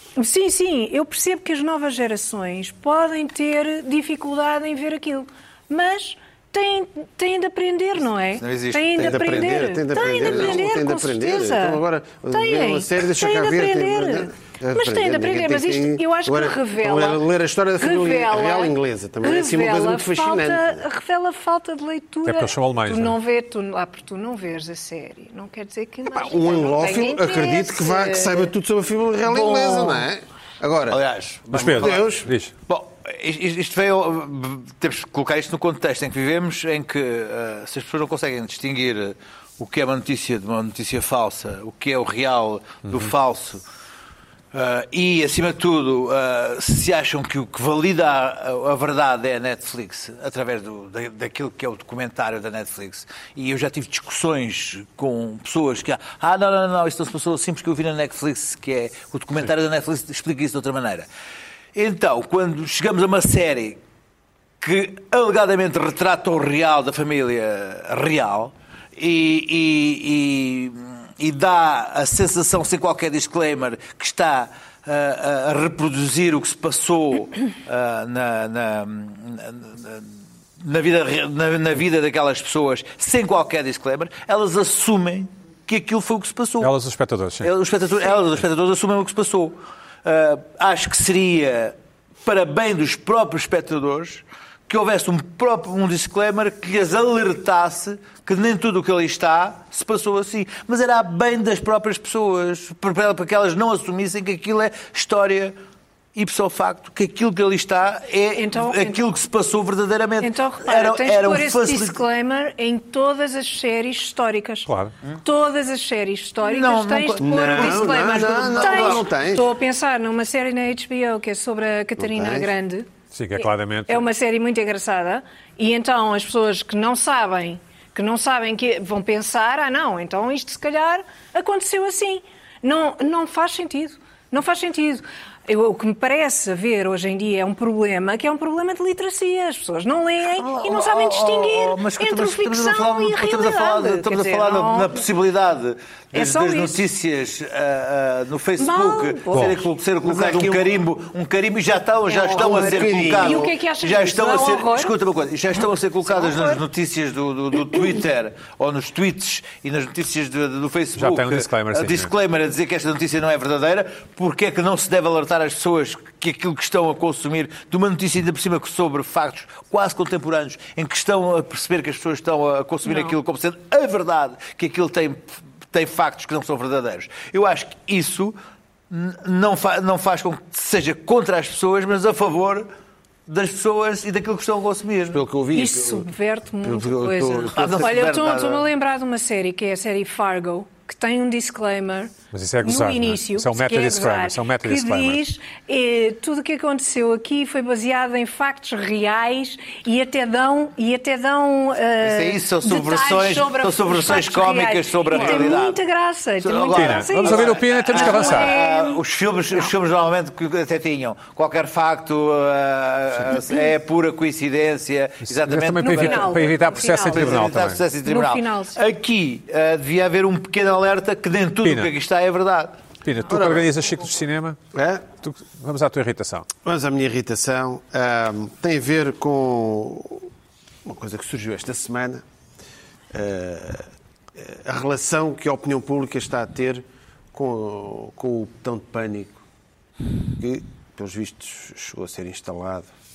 Sim, sim, eu percebo que as novas gerações podem ter dificuldade em ver aquilo, mas têm, têm de aprender, não é? não existe. Têm de Tem de aprender, aprender. tem de Têm aprender, de não, aprender, tem de com aprender. certeza. Então agora, têm, ver uma série, deixa têm cá de ver, tem de- aprender. tem de Mas têm de aprender, ninguém aprender, mas tem que- isto eu acho Agora, que revela... agora, ler a história da família revela- real inglesa também é assim uma coisa muito revela falta- fascinante. Revela falta de leitura. É porque eles são alemães, Tu não é? não vê, tu, lá porque tu não vês a série. Não quer dizer que... Pá, Um anglófilo acredito que, vá, que saiba tudo sobre a família real Bom. inglesa, não é? Agora, Aliás, Luís vamos Pedro, falar. Deus. diz. Bom, isto isto veio. Temos que colocar isto no contexto em que vivemos, em que eh, se as pessoas não conseguem distinguir eh, o que é uma notícia de uma notícia falsa, o que é o real do falso, eh, e, acima de tudo, eh, se acham que o que valida a, a verdade é a Netflix, através do, da- daquilo que é o documentário da Netflix, e eu já tive discussões com pessoas que. Ah, não, não, não, não, isto não se passou assim porque eu vi na Netflix, que é o documentário da Netflix, explica isso de outra maneira. Então, quando chegamos a uma série que alegadamente retrata o real da família real e, e- e- e dá a sensação, sem qualquer disclaimer, que está ah, a, a reproduzir o que se passou ah, na- na- na- na na vida, re- na, na vida daquelas pessoas, sem qualquer disclaimer, elas assumem que aquilo foi o que se passou. Elas, os espectadores, sim. Elas, É, os espectadores, elas, os espectadores, assumem o que se passou. Ah, acho que seria para bem dos próprios espectadores que houvesse um próprio um disclaimer que lhes alertasse que nem tudo o que ali está se passou assim. Mas era a bem das próprias pessoas, para- para para que elas não assumissem que aquilo é história ipso facto, que aquilo que ali está é Então- aquilo que se passou verdadeiramente. Então, repara, Era- tens era de pôr um esse facilita- disclaimer em todas as séries históricas. Claro. Todas as séries históricas Não, tens não- de pôr Não, um disclaimer. não, não, tens, não, não tens. Estou a pensar numa série na HBO que é sobre a Catarina a tens. Grande. Sim, que é claramente. É uma série muito engraçada. E então as pessoas que não sabem, que não sabem que vão pensar, ah não, então isto se calhar aconteceu assim. Não, não faz sentido. Não faz sentido. Eu, o que me parece haver hoje em dia é um problema que é um problema de literacia. As pessoas não leem e não sabem distinguir Ah, Oh, mas que entre estamos- ficção estamos a falar, e realidade. Estamos a falar, de- Quer estamos a dizer, falar na- não- na possibilidade É das, só das isso. notícias ah, ah, no Facebook Não, pô. ser, colo- ser colocado aqui um um- carimbo, um carimbo e já estão, já um estão a ser bocadinho. colocados. E o que é que achas já disso? estão Não é a um ser, horror? escuta uma coisa, já estão a ser colocadas Isso é um nas horror. notícias do, do- do Twitter ou nos tweets e nas notícias do, do Facebook. Já tem um disclaimer, ah, sim, disclaimer disclaimer a dizer que esta notícia não é verdadeira, porque é que não se deve alertar as pessoas que aquilo que estão a consumir de uma notícia ainda por cima que sobre factos quase contemporâneos, em que estão a perceber que as pessoas estão a consumir aquilo como sendo a verdade, que aquilo tem, tem factos que não são verdadeiros. Eu acho que isso n- não, fa- não faz com que seja contra as pessoas, mas a favor das pessoas e daquilo que estão a consumir. Pelo que eu vi. Isto subverte muita eu- eu coisa. tô- eu tô- Ah, não Olha, eu subverte estou- nada. estou-me a lembrar de uma série que é a série Fargo, que tem um disclaimer Mas isso é gozar, no não é? início. Isso é um que é meta-disclaimer, gozar, isso é um meta-disclaimer. Que diz eh, tudo o que aconteceu aqui foi baseado em factos reais e até dão. E até dão eh, Mas é isso, são subversões- são subversões cómicas sobre a Tem realidade. muita graça. e Tem muita Agora, Pina, graça vamos isso. ouvir o Pina, temos que Não avançar. é- Ah, os, filmes, os filmes normalmente que até tinham qualquer facto ah, é pura coincidência. Exatamente. Também para, No evitar, final. para evitar No processo em final. tribunal Evitar também. processo em tribunal. No final, sim. Aqui ah, devia haver um pequeno alerta que nem tudo o Pina. que aqui está é verdade. Pina, tu que organizas ciclos de cinema, É? tu- vamos à tua irritação. Mas a minha irritação ahm, tem a ver com uma coisa que surgiu esta semana, ah, a relação que a opinião pública está a ter com, com o botão de pânico, que, pelos vistos, chegou a ser instalado